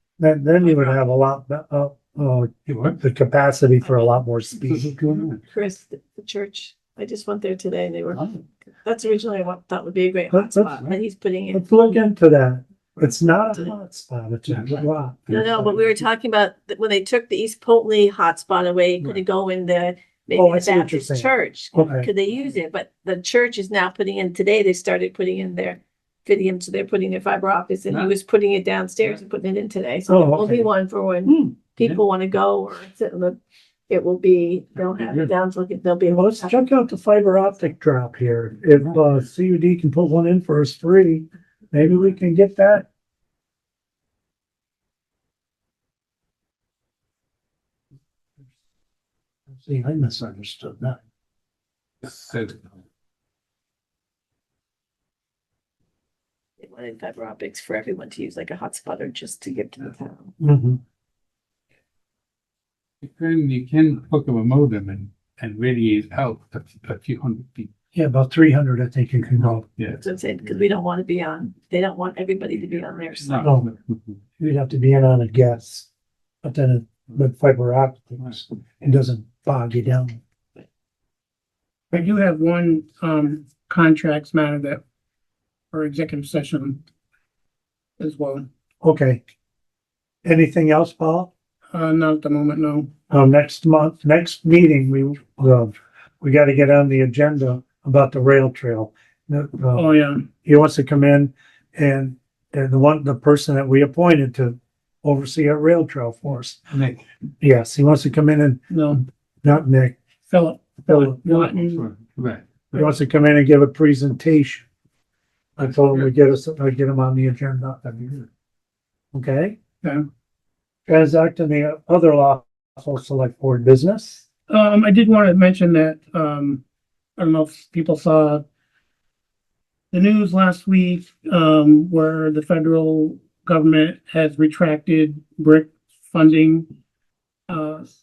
Then, then you would have a lot, be- uh, uh, you what? the capacity for a lot more What's speed. going on? Chris, the the church. I just went there today and they were, Oh. that's originally what thought would be a great That's- that's hotspot. And he's putting in Let's look into that. It's not a hotspot, it's a drop. No, no, but we were talking about th- when they took the East Polteny hotspot away, could it Right. go in the maybe Oh, I the see what you're saying. Baptist church? Okay, Could they use it? But the church is now putting in, today they started putting in their Fidium, so they're putting their fiber optics and he Nice. was putting it downstairs and putting it in today. So Oh, it will be okay. Mm-hmm. one for Hmm. when people want to go or sit in the, it will be, they'll have it Good. down, so it- they'll be. well, let's check out the fiber optic drop here. If, uh, CUD can put one in for us free, maybe we can get that. See, I misunderstood that. Said- They wanted fiber optics for everyone to use like a hotspot or just to give to the town. Mhm. You can, you can hook up a modem and, and radiate out a, f- a few hundred feet. Yeah, about three hundred, I think you can go. Yeah. That's what I'm saying, because we don't want to be on, they don't want everybody to be on their side. No. You'd have to be in on a guess. But then it- with fiber optics, it doesn't bog you down. I do have one, um, contracts matter that for executive session as well. Okay. Anything else, Paul? Uh, not at the moment, no. Um, next month, next meeting, we, um, we gotta get on the agenda about the rail trail. The- uh, Oh, yeah. He wants to come in and, and the one, the person that we appointed to oversee our rail trail for us. Nick. Yes, he wants to come in and, No, not Nick, Philip. Philip. Lawton. Right. he wants to come in and give a presentation. I told him we get us, I get him on the agenda. Okay? Okay. Transacting the other lawful select board business. Um, I did want to mention that, um, I don't know if people saw the news last week, um, where the federal government has retracted brick funding. Uh,